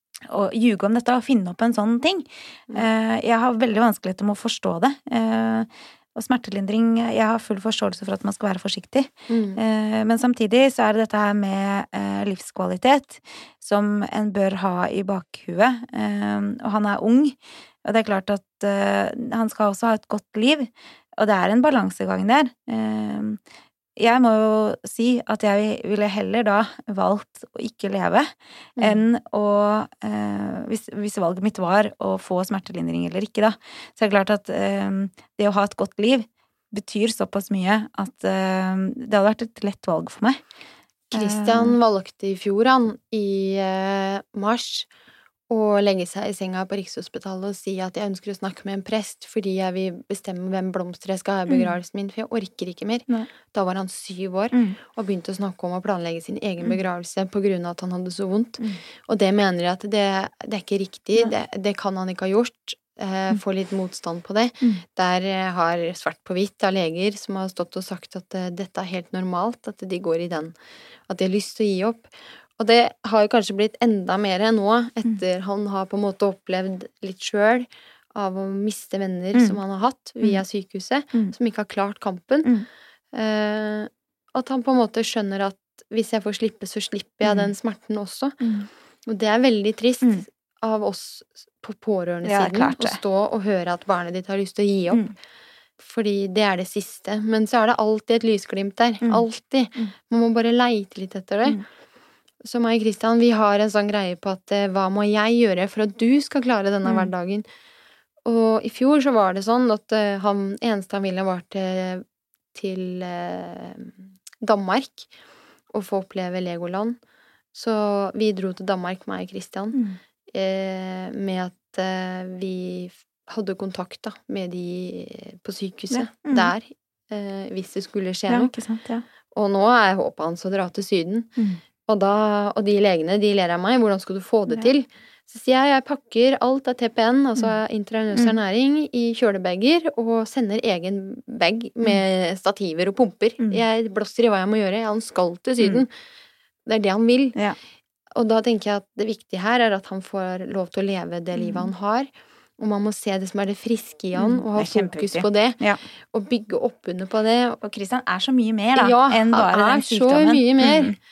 å ljuge om dette og finne opp en sånn ting. Mm. Eh, jeg har veldig vanskeligheter med å forstå det. Eh, og smertelindring Jeg har full forståelse for at man skal være forsiktig. Mm. Eh, Men samtidig så er det dette her med eh, livskvalitet som en bør ha i bakhuet. Eh, Og han er ung, og det er klart at han skal også ha et godt liv. Og det er en balansegang der. Eh, Jeg må jo si at jeg ville heller da valgt å ikke leve Mm. enn å eh, hvis, hvis valget mitt var å få smertelindring eller ikke, da. Så er det klart at eh, det å ha et godt liv betyr såpass mye at eh, det hadde vært et lett valg for meg. Christian valgte i fjor, han, i eh, mars, å legge seg i senga på Rikshospitalet og si at jeg ønsker å snakke med en prest fordi jeg vil bestemme hvem blomster jeg skal ha i Mm. begravelsen min, for jeg orker ikke mer. Nei. Da var han syv år Mm. og begynte å snakke om å planlegge sin egen Mm. begravelse på grunn av at han hadde så vondt. Mm. Og det mener jeg at det, det er ikke riktig. Det, det kan han ikke ha gjort. Eh, Mm. få litt motstand på det. Der eh, har svart på hvitt av leger som har stått og sagt at eh, dette er helt normalt, at de går i den. At de har lyst til å gi opp. Og det har jo kanskje blitt enda mer nå, etter han har på en måte opplevd litt sjøl av å miste venner Mm. som han har hatt via sykehuset, Mm. som ikke har klart kampen. Mm. Eh, at han på en måte skjønner at hvis jeg får slippe, så slipper jeg Mm. den smerten også. Mm. Og det er veldig trist Mm. av oss på pårørendesiden Ja, å stå og høre at barnet ditt har lyst til å gi opp. Mm. Fordi det er det siste. Men så er det alltid et lysglimt der. Mm. Alltid. Mm. Man må bare leite litt etter det. Så meg og Christian, vi har en sånn greie på at eh, hva må jeg gjøre for at du skal klare denne Mm. hverdagen? Og i fjor så var det sånn at eh, han eneste han ville, var til, til eh, Danmark. Og få oppleve Legoland. Så vi dro til Danmark, meg og Christian, Mm. eh, med at vi hadde kontakt da, med de på sykehuset Ja, mm. der, hvis det skulle skje Ja, noe. ikke sant. Ja. Og nå er håpet hans å dra til Syden. Mm. Og, da, og de legene de ler av meg. Hvordan skal du få det Ja. til? Så sier jeg jeg pakker alt av TPN, altså intravenøs Mm. ernæring, i kjølebager og sender egen bag med stativer og pumper. Mm. Jeg blåser i hva jeg må gjøre. Han skal til Syden. Det er det han vil. Ja. Og da tenker jeg at det viktige her er at han får lov til å leve det livet han har. Og man må se det som er det friske i han, Mm, og ha fokus på det. Ja. Og bygge oppunder på det. Og Christian er så mye mer, da, Ja, enn bare han er den så sykdommen. mye mer. Mm.